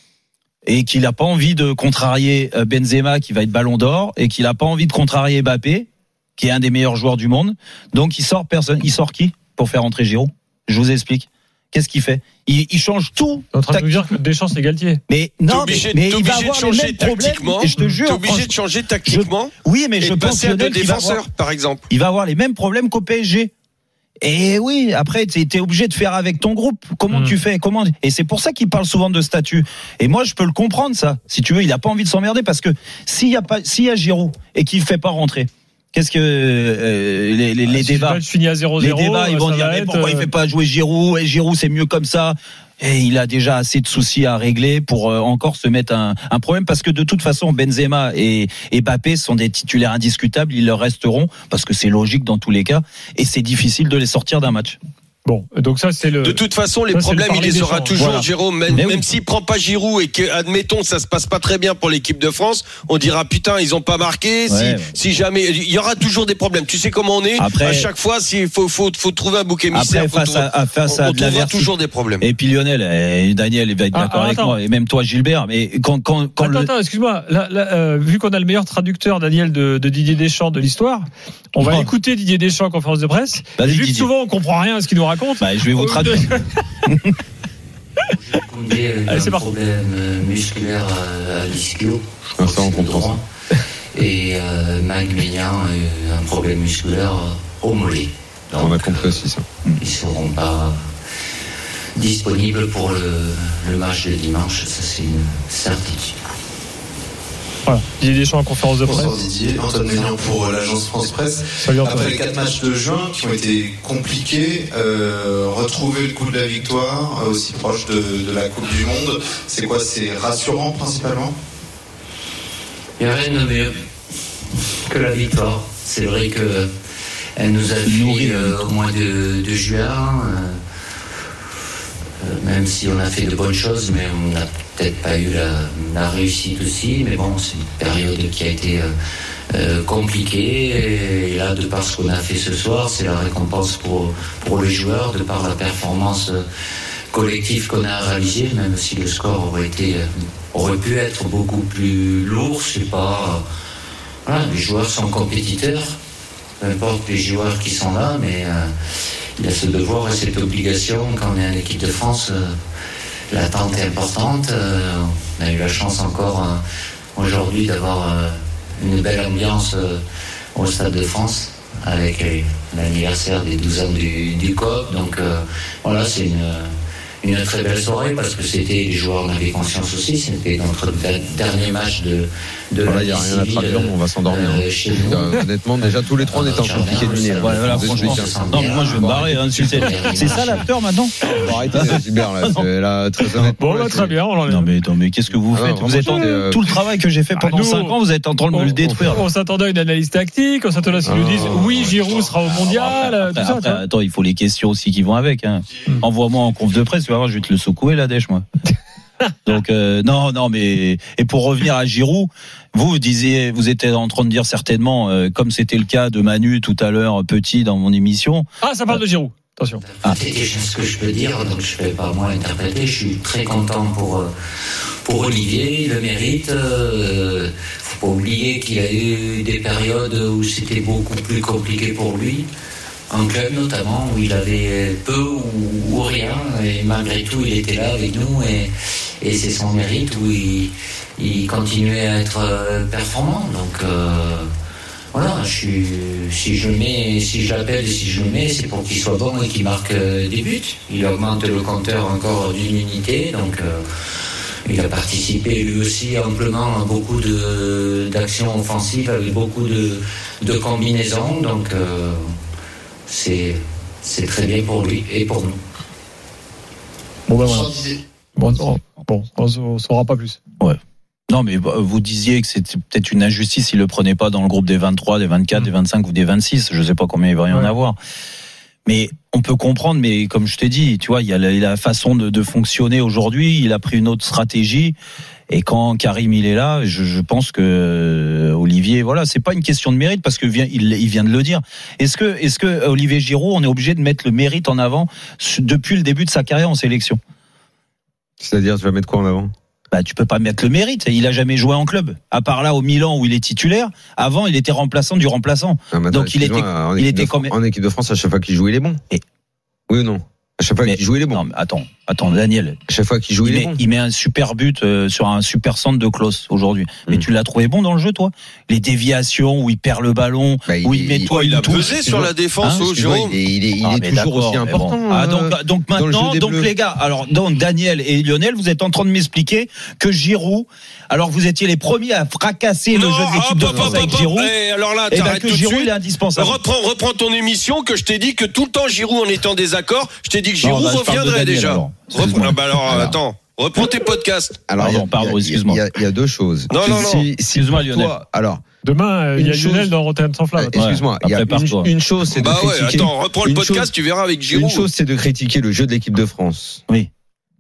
et qu'il n'a pas envie de contrarier euh, Benzema qui va être Ballon d'Or et qu'il n'a pas envie de contrarier Mbappé qui est un des meilleurs joueurs du monde. Donc il sort personne, il sort qui pour faire entrer Giroud Je vous explique. Qu'est-ce qu'il fait il, il change tout. T'es en train de nous tactique. dire que Deschamps c'est Galtier. Mais non, mais, obligé, mais t'es il va obligé de avoir les changer mêmes problèmes. tactiquement. Et je te T'es jure, obligé de franchement- changer tactiquement oui, mais et je de pense passer à deux Lionel, qu'il va avoir- défenseurs, par exemple. il va avoir les mêmes problèmes qu'au PSG. Et oui, après, tu es obligé de faire avec ton groupe. Comment Mm. tu fais Comment Et c'est pour ça qu'il parle souvent de statut. Et moi, je peux le comprendre, ça. Si tu veux, il n'a pas envie de s'emmerder parce que s'il y a pas, s'il y a Giroud et qu'il ne fait pas rentrer, qu'est-ce que euh, les, les- les Ah, Si débats le match finit à 0-0. Les débats, ils vont ça dire va mais être, pourquoi il euh, fait pas jouer Giroud Et Giroud, c'est mieux comme ça. Et il a déjà assez de soucis à régler pour euh, encore se mettre un, un problème parce que de toute façon Benzema et, et Mbappé sont des titulaires indiscutables, ils leur resteront parce que c'est logique dans tous les cas et c'est difficile de les sortir d'un match. Bon, donc ça c'est le. De toute façon, les Ça, c'est problèmes, le il parler les des aura gens, toujours, voilà. Jérôme. Même, Mais oui. même s'il prend pas Giroud et que, admettons, ça se passe pas très bien pour l'équipe de France, on dira putain, ils ont pas marqué. si, Ouais. si jamais, il y aura toujours des problèmes. Tu sais comment on est. Après- à chaque fois, s'il faut, faut, faut trouver un bouc émissaire. Après faut face à, trouver- à- face à on, on de la trouvera vertu- toujours des problèmes. Et puis Lionel et Daniel il va être Ah, d'accord ah, avec attends. moi et même toi Gilbert mais quand quand quand Attends, le- attends, excuse-moi. Là, là, euh, vu qu'on a le meilleur traducteur, Daniel, de, de Didier Deschamps de l'histoire, on va Oh. écouter Didier Deschamps en conférence de presse. Vas-y, Vu que Didier. souvent on comprend rien à ce qu'il nous raconte. Bah, je vais vous euh, traduire. Condé a eu Allez, c'est un parti. problème euh, musculaire euh, à, à l'ischio. Je Ah, crois ça, que on c'est comprend droit. Et euh, Mike Maignan a eu un problème musculaire euh, au mollet. On a Donc, compris aussi ça. euh, ils seront pas disponibles pour le, le match de dimanche, ça c'est une certitude. Voilà, Didier Deschamps en conférence de Bonsoir presse. Didier, Antoine Maignan pour euh, l'agence France Presse. Salut Ah, Après Antoine. les quatre matchs de juin qui ont été compliqués, euh, retrouver le coup de la victoire euh, aussi proche de, de la Coupe du Monde, c'est quoi C'est rassurant principalement Il n'y a rien de mieux que la victoire. C'est vrai que euh, elle nous a fui euh, au mois de, de juin, euh, euh, même si on a fait de bonnes choses, mais on n'a peut-être pas eu la, la réussite aussi. Mais bon, c'est une période qui a été euh, euh, compliquée. Et là, de par ce qu'on a fait ce soir, c'est la récompense pour, pour les joueurs, de par la performance euh, collective qu'on a réalisée, même si le score aurait été euh, aurait pu être beaucoup plus lourd, c'est pas. Voilà, les joueurs sont compétiteurs, peu importe les joueurs qui sont là, mais euh, il y a ce devoir et cette obligation quand on est en équipe de France. euh, L'attente est importante. euh, on a eu la chance encore euh, aujourd'hui d'avoir euh, une belle ambiance euh, au Stade de France avec euh, l'anniversaire des 12 ans du, du COP. Donc euh, voilà, c'est une, une très belle soirée parce que c'était, les joueurs en avaient conscience aussi, c'était notre da- dernier match de, de Voilà, il n'y a l'année rien à civile, traduire, on va s'endormir. euh, chez nous. Euh, Honnêtement, déjà tous les trois on est en compliqué de nez. là. Ouais, voilà, Vous êtes franchement. obligés, hein. Non, mais moi je vais me barrer. hein, c'est- c'est ça l'after maintenant Bon, Arrêtez, c'est Gilbert, là, c'est- là, très honnêtement, Bon, là, bah, c'est- très bien, on l'enlève. Non mais attends, mais qu'est-ce que vous Ah non, faites Vous vraiment, êtes en- c'est, euh, tout le travail que j'ai fait Ah, pendant nous, 5 ans, vous êtes en train de me le détruire. là. On s'attendait à une analytique, on s'attendait à ce qu'ils nous disent Ah, oui, Giroud sera au mondial, euh, Après, tout Ah, ça. après, tu vois. Hmm. attends, il faut les questions aussi qui vont avec. hein. Envoie-moi en conf de presse, tu vas voir, je vais te le secouer la dèche, moi. Donc euh, non, non, mais et pour revenir à Giroud, vous, vous disiez, vous étiez en train de dire certainement, euh, comme c'était le cas de Manu tout à l'heure, petit dans mon émission. Ah, ça parle de Giroud. Attention. Ah. C'est déjà ce que je peux dire, donc je ne vais pas moi interpréter. Je suis très content pour, euh, pour Olivier, il le mérite. euh, faut pas oublier qu'il a eu des périodes où c'était beaucoup plus compliqué pour lui, en club notamment, où il avait peu ou, ou rien, et malgré tout il était là avec nous, et, et c'est son mérite où il, il continuait à être euh, performant. Donc. euh, voilà, je suis, si je mets, si j'appelle et si je mets, c'est pour qu'il soit bon et qu'il marque euh, des buts. Il augmente le compteur encore d'une unité, donc euh, il a participé lui aussi amplement à beaucoup de d'actions offensives avec beaucoup de, de combinaisons, donc euh, c'est c'est très bien pour lui et pour nous. Bon, bah voilà. Bonsoir Didier. Bon, on- bon, on s- on saura pas plus. Non, mais bah, vous disiez que c'était peut-être une injustice s'il le prenait pas dans le groupe des 23, des 24, Mm. des 25 ou des 26. Je sais pas combien il va y en Ouais. avoir. Mais on peut comprendre, mais comme je t'ai dit, tu vois, il y a la, la façon de, de fonctionner aujourd'hui. Il a pris une autre stratégie. Et quand Karim il est là, je, je pense que euh, Olivier, voilà, c'est pas une question de mérite parce que vient, il, il vient de le dire. Est-ce que, est-ce que Olivier Giroud, on est obligé de mettre le mérite en avant su- depuis le début de sa carrière en sélection C'est-à-dire, tu vas mettre quoi en avant bah, tu peux pas mettre le mérite. Il a jamais joué en club. À part là, au Milan où il est titulaire. Avant, il était remplaçant du remplaçant. Non, mais attends, Donc, il était, excuse-moi, en il équipe de était Fran- comme. En équipe de France, à chaque fois qu'il joue, il est bon. Et- Oui ou non À chaque fois Mais- qu'il joue, il est bon. Non, mais attends, attends, Daniel. À chaque fois qu'il joue, Il il est met, bon. il met un super but euh, sur un super centre de Klaus aujourd'hui. Mais Hmm. Mm. tu l'as trouvé bon dans le jeu, toi Les déviations où il perd le ballon, Bah, il- où il met il- toi, il a touche, pesé sur la Hein, défense au Excuse-moi, Jérôme. Il est, il est- il Ah, est mais toujours d'accord, aussi mais bon. important. Ah, euh, donc, donc dans le jeu maintenant, des donc Bleus. les gars, alors donc Daniel et Lionel, vous êtes en train de m'expliquer que Giroud, alors vous étiez les premiers à fracasser le jeu de l'équipe de hop, hop, France hop, avec hop. Giroud, Eh, alors là, et bien t'arrêtes que tout de Giroud suite. il est indispensable. Reprends, reprends ton émission que je t'ai dit que tout le temps Giroud en étant en désaccord, je t'ai dit que Giroud Non, là, je parle de reviendrait Daniel, déjà. alors. Reprends, Excuse-moi. ah, bah alors, Alors. attends, reprends tes podcasts. Alors, il y a- Pardon, pardon, il y a- excuse-moi. Il y a- il y a deux choses. Non, non, non. Si- si Excuse-moi, pour Lionel. toi- Alors, Demain, euh, il y a Une chose- Lionel dans Rotten sans flamme. euh, excuse-moi. après, Il y a pars-toi. une, une chose, c'est de Bah ouais, critiquer. attends, reprends le une podcast, chose- tu verras avec Giroud. Une chose, c'est de critiquer le jeu de l'équipe de France. Oui.